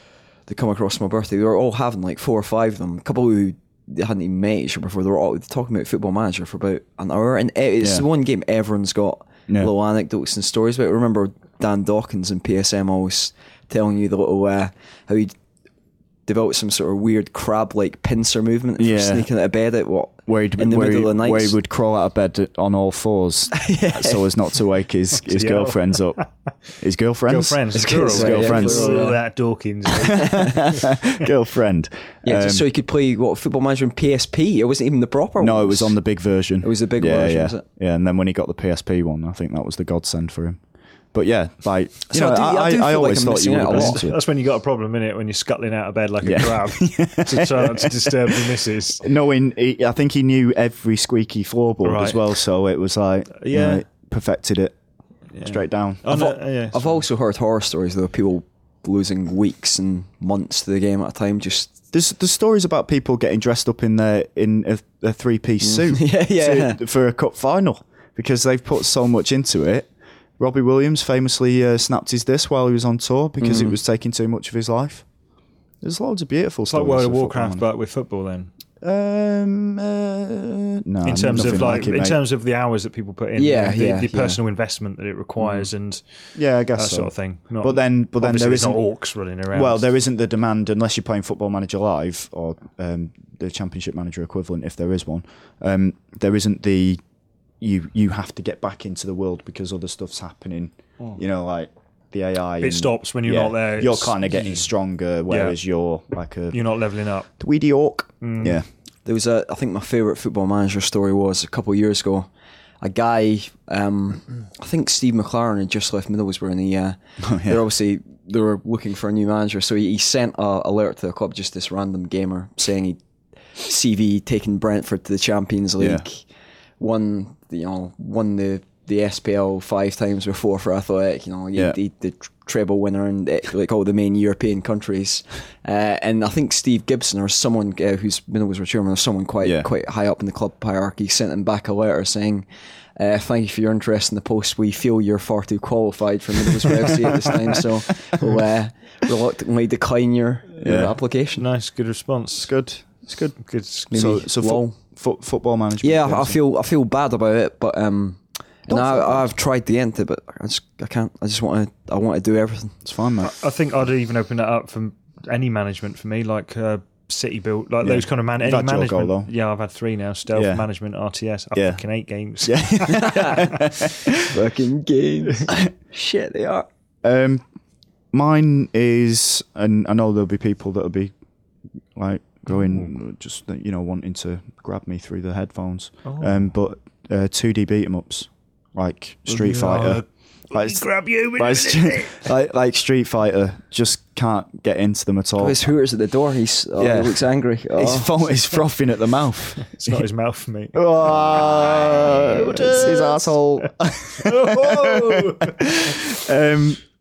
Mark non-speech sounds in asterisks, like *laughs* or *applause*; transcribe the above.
they come across my birthday. They were all having like four or five of them. A couple who they hadn't even met each other before. They were all talking about Football Manager for about an hour, and it- it's Yeah. the one game everyone's got Yeah. little anecdotes and stories about. I remember Dan Dawkins and PSM always telling you the little uh, how he developed some sort of weird crab-like pincer movement Yeah. for sneaking out of bed at what Where he'd, in the where he, middle of the night. where he would crawl out of bed on all *laughs* fours so as not to wake his, his hell. girlfriends up. *laughs* His girlfriends? *laughs* Girlfriends, His plural, girlfriends. right, yeah, girlfriends. plural. Oh, that *laughs* Dawkins. Girlfriend. yeah, Um, just so he could play what Football Manager on PSP. It wasn't even the proper. No, ones. it was on the big version. It was the big yeah, version, yeah. was it? Yeah, and then when he got the PSP one, I think that was the godsend for him. But yeah, like you So know, I do- I I, do I, feel like always I'm thought you missing would have out a been lot. into it. That's when you got a problem, innit? When you're scuttling out of bed like Yeah. *laughs* a crab to try not to disturb the missus. Knowing, he, I think he knew every squeaky floorboard as Right. well, so it was like you Yeah. know, perfected it straight down. Oh, no, I've, al- yeah. I've also heard horror stories though of people losing weeks and months to the game at a time. Just There's there's stories about people getting dressed up in their in a, a three piece suit, Mm. *laughs* Yeah, yeah. to- for a cup final because they've put so much into it. Robbie Williams famously uh, snapped his disc while he was on tour because Mm. it was taking too much of his life. There's loads of beautiful It's like stories. World of football, Warcraft, man. but with football. Then, Um, uh, no, in terms of nothing like, it, in mate. terms of the hours that people put in, Yeah, the, yeah, the yeah. personal investment that it requires, and yeah, I guess that so. sort of thing. Not- Mm. But then- but then obviously there there's not isn't- orcs running around. Well, there isn't the demand unless you're playing Football Manager Live or um, the Championship Manager equivalent, if there is one. Um, there isn't the you you have to get back into the world because other stuff's happening. You know, like the AI. It Hmm. stops when you're not there. You're It's- kind of getting stronger, whereas you're like a You're not leveling up. weedy orc. Mm. Yeah, there was a. I think my favorite football manager story was a couple of years ago. A guy, um, I think Steve McLaren had just left Middlesbrough, and he uh, they're obviously they were looking for a new manager, so he, he sent a alert to the club, just this random gamer saying he CV taking Brentford to the Champions League, won you know won the the SPL five times before for Athletic, you know, he, Yeah. he- the tr- treble winner in eh, like all the main European countries, uh, and I think Steve Gibson or someone uh, who's Middlesbrough chairman or someone quite Yeah. quite high up in the club hierarchy sent him back a letter saying. Uh, thank you for your interest in the post. We feel you're far too qualified for Middlesbrough FC at this *laughs* time, so we'll uh, reluctantly decline your, your Yeah. application. Nice, good response. it's good. It's good. Good. So, Maybe so lol. fo- fo- football management. Yeah, I- I games. feel I feel bad about it, but um, and I, I've tried the end, but I just I can't. I just want to. I want to do everything. it's fine, mate. I think I'd even open that up for any management for me, like uh, City Build, like Yeah. those kind of man. You've Any had your management. goal, though. yeah, I've had three now. Stealth Yeah. management, RTS. I Yeah. fucking eight games. Fucking *laughs* games. Shit, they are. Um, mine is, and I know there'll be people that'll be like going, Mm. just you know, wanting to grab me through the headphones. Oh. Um, but uh, 2D beat 'em ups, like Street Fighter, like, Grab you with like, st- *laughs* like like Street Fighter, just can't get into them at all. His hooter's at the door. He's oh, Yeah. he looks angry. Oh. *laughs* His phone is frothing at the mouth. *laughs* It's *laughs* not his mouth, mate. Oh, it's his asshole. um,